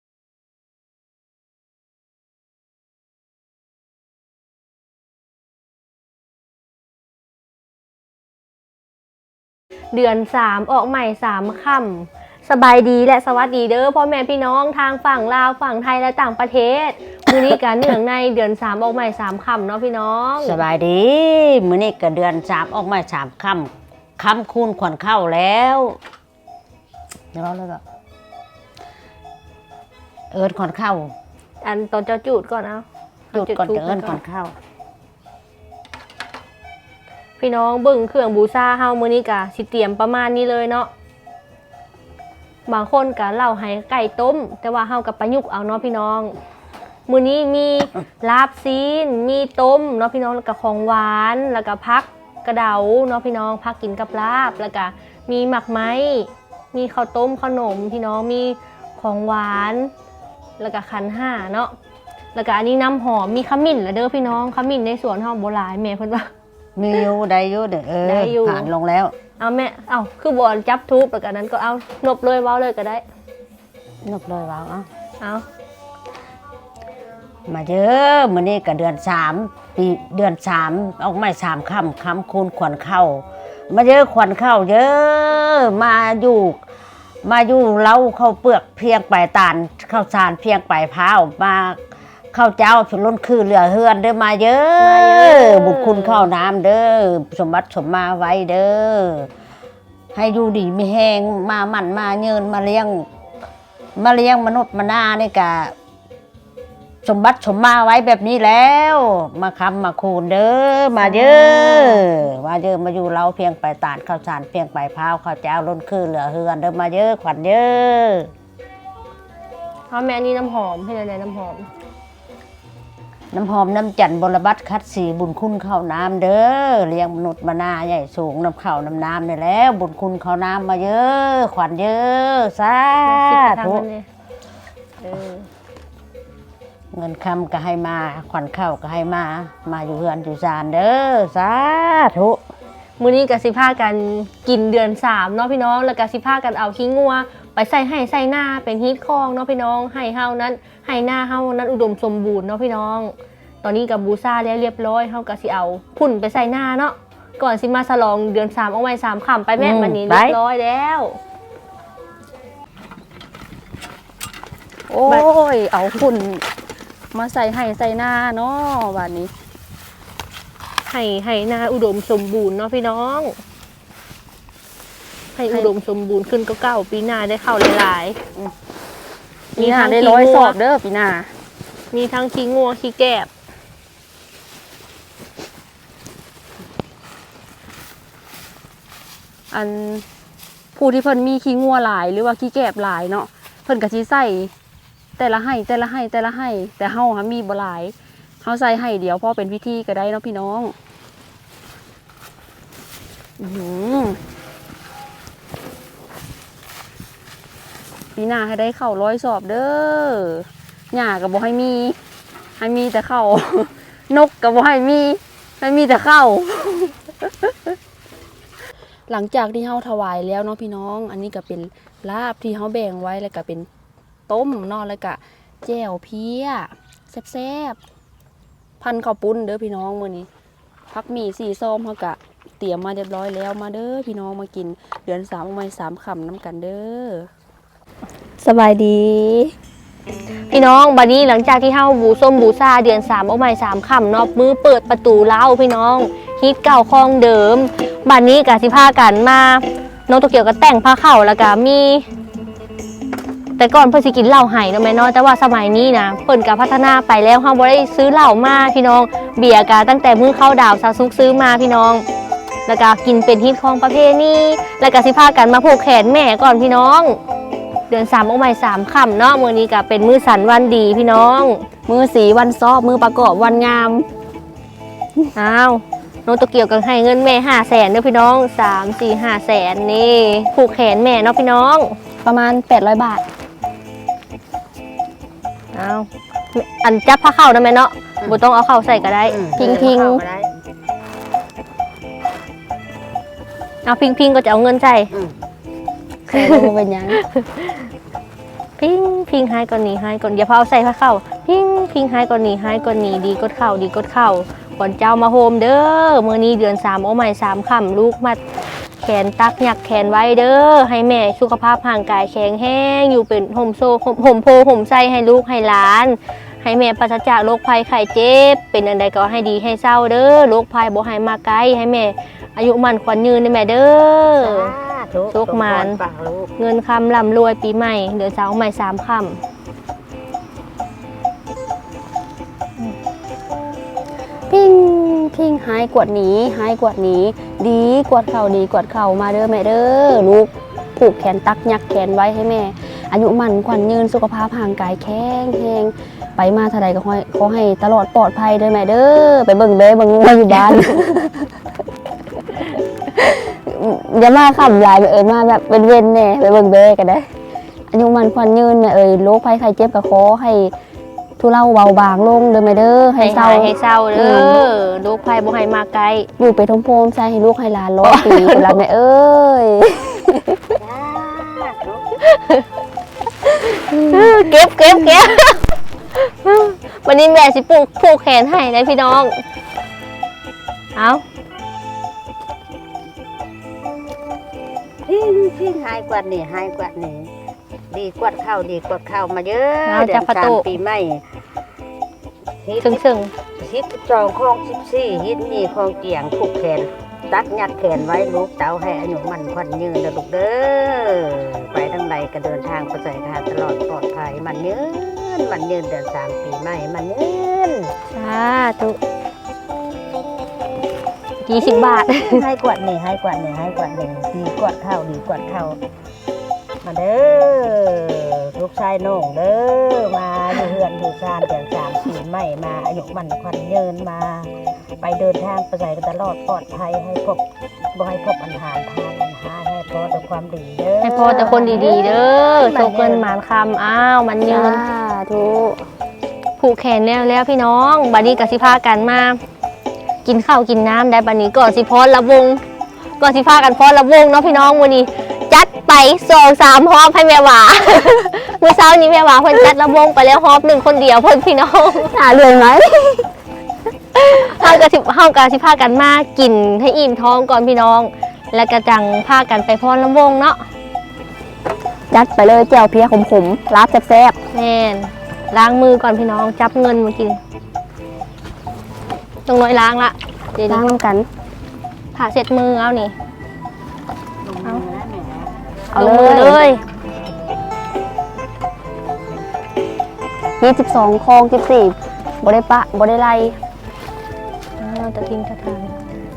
เดือนสามออกใหม่สามค่ำสบายดีและสวัสดีเด้อพ่อแม่พี่น้องทางฝั่งลาวฝั่งไทยและต่างประเทศมื้อนี้กันเนื่องในเดือนสามออกใหม่สามค่ำเนาะพี่น้องสบายดี มื้อนี้ก็เดือนสามออกมาสามค่ำค่ำคูณขวัญเข้าแล้วเดี๋ยวเราเลยก็เอิญขวัญเข้า อันตอนเจ้าจูดก่อนเอาจุดก่อนทูบจะเอิญขวัญเข้า พี่น้องเบิ่งเครื่องบูชาเฮามื้อนี้กะสิเตรียมประมาณนี้เลยเนาะบางคนกะเล่าให้ไก่ต้ม แต่ว่าเฮากับประยุกต์เอาเนาะพี่น้องมื้อนี้มีลาบซีน มีต้มเนาะพี่น้องแล้วก็ของหวานแล้วก็พักกระเดาเนาะพี่น้องพักกินกับลาบแล้วก็มีหมักไม้มีข้าวต้มขนมพี่น้องมีของหวาน แล้วก็ขันห้าเนาะแล้วก็อันนี้น้ำหอมมีขมิ้นละเด้อพี่น้องขมิ้นในสวนเฮาโบราณแม่เพิ่นว่า มีอยู่ได้อยู่เด้อเออได้อยู่ ผ่านลงแล้ว เอาแม่เอาคือบอลจับทุบแล้วกันนั้นก็เอานบเลยเว้าเลยก็ได้ นกเลยว่าเอาเอามาเยอะมื้อนี้ก็เดือนสามปีเดือนสามออกมาสามค่ำค่ำคูณขวัญเข้า มาเยอะขวัญเข้า เยอะมาอยู่มาอยู่เล้าข้าวเปลือกเพียงไปตานข้าวสารเพียงไปพร้าวมา ข้าวเจ้าผลล้นคือเหลือเฮือนเด้อมาเยอะบุญคุณข้าวน้ำเด้อสมบัติสมมาไว้เด้อให้อยู่ดีมีแหงมาหมันมาเยินมาเลี้ยง มาเลี้ยงมนุษย์มานานี่กะสมบัติสมมาไว้แบบนี้แล้ว มาคำมาคูณเด้อมาเยอะมาเยอะมาอยู่เราเพียงไปตานข้าวสารเพียงไปพร้าวข้าวเจ้าล้นคือเหลือเฮือนเด้อมาเยอะขวัญเยอะเอาแม่อันนี่น้ำหอมให้เลยน้ำหอม น้ำหอมน้ำจันทร์บรบัตคัดสีบุญคุณข้าวน้ำเด้อเลี้ยงมนุษย์มานาใหญ่สูงน้ำข้าวน้ำน้ำนี่แหล้ว บุญคุณข้าวน้ำมาเยอะ ขวัญเยอะสาสิบกระทางธุนั่นเลยเออเงินคำก็ให้มา ขวัญเข้าก็ให้มา มาอยู่เฮือนอยู่ศาลเด้อสาธุมื้อนี้กับสิพากันกินเดือนสามเนาะพี่น้องแล้วก็สิพากันเอาขี้งัว ไปใส่ให้ใส่หน้าเป็นฮีทคองเนาะพี่น้องให้เฮานั้นให้หน้าเฮานั้นอุดมสมบูรณ์เนาะพี่น้อง ตอนนี้กับบูซาแล้วเรียบร้อยเฮาก็สิเอา พุ่นไปใส่หน้าเนาะก่อนสิมาฉลองเดือนสามเอาไว้สามคำไปแม่วันนี้เรียบร้อยแล้ว โอ้ย เอาฝุ่นมาใส่ให้ใส่หน้าเนาะวันนี้ให้ให้นาอุดมสมบูรณ์เนาะพี่น้อง ให้อุดมสมบูรณ์ขึ้นก็เก้าปีหน้าได้เข้าหลายๆมีทางทั้ได้ขี้ร้อยงัวสอบเด้อปีหน้ามีทั้งขี้งัวขี้แกบอันผู้ที่เพิ่นมีขี้งัวหลายหรือว่าขี้แกบหลายเนาะเพิ่นก็สิใส่แต่ละให้แต่ละให้แต่ละให้แต่เฮาหามีบ่หลายเฮาใส่ให้เดียวพอเป็นพิธีก็ได้เนาะพี่น้อง อื้อหือ ปีหน้าให้ได้เข้าร้อยสอบเด้อหญ้าก็บ่ให้มี ให้มีแต่เข้านกก็บ่ให้มีให้มีแต่เข้าหลังจากที่เฮาถวายแล้วเนาะพี่น้อง อันนี้ก็เป็นลาบที่เฮาแบ่งไว้แล้วก็เป็นต้มนาะแล้วก็แจ่วเพี้ยแซ่บๆพันข้าวปุ้นเด้อพี่น้องมื้อนี้พักมีสี่ส้มเฮาก็เตรียมมาเรียบร้อยแล้วมาเด้อพี่น้องมากิน เดือนสามเอาไม้สามคำน้ำกันเด้อ สบายดี พี่น้องบัดนี้หลังจากที่เฮาบูส้มบูซาเดือนสามเอาใหม่สามค่ำนาะมือเปิดประตูเล้าพี่น้องฮิตเก่าคลองเดิมบัดนี้กะสิพากันมา น้องโตเกียวก็แต่งผ้าเข่าแล้วก็มี แต่ก่อนเพิ่นสิกินเหล้าไห้เนาะแม่เนาะแต่ว่าสมัยนี้นะเพิ่นก็พัฒนาไปแล้วเฮาบ่ได้ซื้อเหล้ามาพี่น้อง เบียร์กะตั้งแต่มื้อเข้าดาวซาซุกซื้อมาพี่น้อง แล้วก็กินเป็นฮิตของประเพณีแล้วก็สิพากันมาผูกแขนแม่ก่อนพี่น้อง ดือนสามโอ้ไม่สามค่ำเนาะมื้อนี้ก็เป็นมื้อสันวันดีพี่น้อง มือสีวันซอบมือประกอบวันงาม อ้าวน้องโตเกียวก็ให้เงินแม่ห้าแสนเด้อพี่น้องสามสี่ห้าแสนนี่ผูกแขนแม่เนาะพี่น้อง ประมาณ800บาทอ้าวอันจับผ้าเข้านะแม่เนาะบ่ต้องเอาเข้าใส่ก็ได้ พิงพิงเอาพิงพิงก็จะเอาเงินใส่ ใส่ลงเป็นหยังพิงพิงให้ก่อนนี้ให้ก่อนอย่าพอเอาใส่ผ้าเข้าพิงพิงให้ก่อนนี้ให้ก่อนนี้ดีกดเข้าดีกดเข้าก่อนเจ้ามาโฮมเด้อมื้อนี้เดือนสามโอ้ไม่สามค่ำลูกมาแขนตักหยักแขนไว้เด้อให้แม่สุขภาพร่างกายแข็งแรงอยู่เป็นห่มโซห่มห่มโพห่มไส้ให้ลูกให้หลาน ให้แม่ปราศจากโรคภัยไข้เจ็บ เป็นอันใดก็ให้ดีให้เศร้าเด้อโรคภัยบ่ให้มาไกลให้แม่อายุมันขวัญยืนได้แม่เด้อ สุขมานปังลูกเงินคำร่ำรวยปีใหม่เดือนสาวใหม่สามคำพิงพิงหายกวดหนีหายกวดหนีดีกวดเข่าดีกวดเข่ามาเด้อแม่เด้อลูกผูกแขนตักยักแขนไว้ให้แม่ อายุมันขวัญยืนสุขภาพห่างกายแข็งแรงไปมาเท่าใดก็ขอให้ขอให้ตลอดปลอดภัยเด้อแม่เด้อไปเบิ่งเด้เบิ่งงัวอยู่บ้าน อย่ามาขำลายไปเอิญมาแบบเป็นเว้นแน่ไปเบิ่งเด้กันได้ออายุมันขวัญยืนแม่เอ่ยโรคภัยไข้เจ็บก็ขอให้ทุเลาเบาบางลงเด้อแม่เด้อให้ให้เศร้าหายให้เศร้าเด้อโรคภัยบ่ให้มาไกลอยู่ไปทมโพมใส่ให้ลูกให้หลานร้อยปีเป็นไรแม่เอ้ยเก็บเก็บเก็บวันนี้แม่สิปลูกผูกแขนให้เลยพี่น้อง เอา พิงพิงหายกว่านี่หายกว่านี่ดีกว่าเข้าดีกว่าเข้ามาเยอะเดือนสามปีใหม่ฮิตซึ่งซึ่งฮิตจองคลองสิบสี่ฮิตนี่คลองเกียงผูกแขนตักยัดแขนไว้ลูกเต้าให้อายุมันควันยืนนะลูกเด้อไปทางใดก็เดินทางไปใส่ทางตลอดปลอดภัยมันยืนมันยืนเดือนสามปีใหม่มันยืนสาธุ ยี่สิบบาท ให้กวาดนี่ให้กวาดนี่ให้กวาดนี่ดีกวาดเข้าดีกวาดเข้ามาเด้อลูกชายน้องเด้อมาอยู่เฮือนอยู่ชานเดือนสามปีใหม่มาอายุมันควันยืนมา ไปเดินทางไปใส่กันตลอดปลอดภัยให้พบบ่ให้พบปัญหาทางปัญหาให้พอแต่ความดีเด้อให้พอแต่คนดีๆเด้อโชคเงินหมานคำอ้าวมันยืนสาธุผูกแขนแล้วแล้วพี่น้องบัดนี้กับสิพากันมา กินข้าวกินน้ำได้บัดนี้ก่อนสิพอละวงก่อนสิพากันพอละวงเนาะพี่น้องวันนี้ จัดไปสองสามฮอบให้แม่หวาเมื่อเช้านี้แม่หวาเพิ่นจัดละวงไปแล้วฮอบหนึ่งคนเดียวเพิ่นพี่น้องหาเรือนไหมเฮากับสิเฮากับสิพากันมากินให้อิ่มท้องก่อนพี่น้อง แล้วก็จังพากันไปพรละวงเนาะจัดไปเลยแจ่วเพียขมๆลาบแซ่บแน่นล้างมือก่อนพี่น้องจับเงินมากิน ต้องน้อยล้างละเดี๋ยวๆล้างนี้น้ำกัน ผ่าเสร็จมือเอานี่เอาแล้วแม่นะเอาลงมือเลเลย ยยี่สิบสองคลองสิบสี่บ่ได้ปะบ่ได้ไล่อ้าวตะกินตะทาน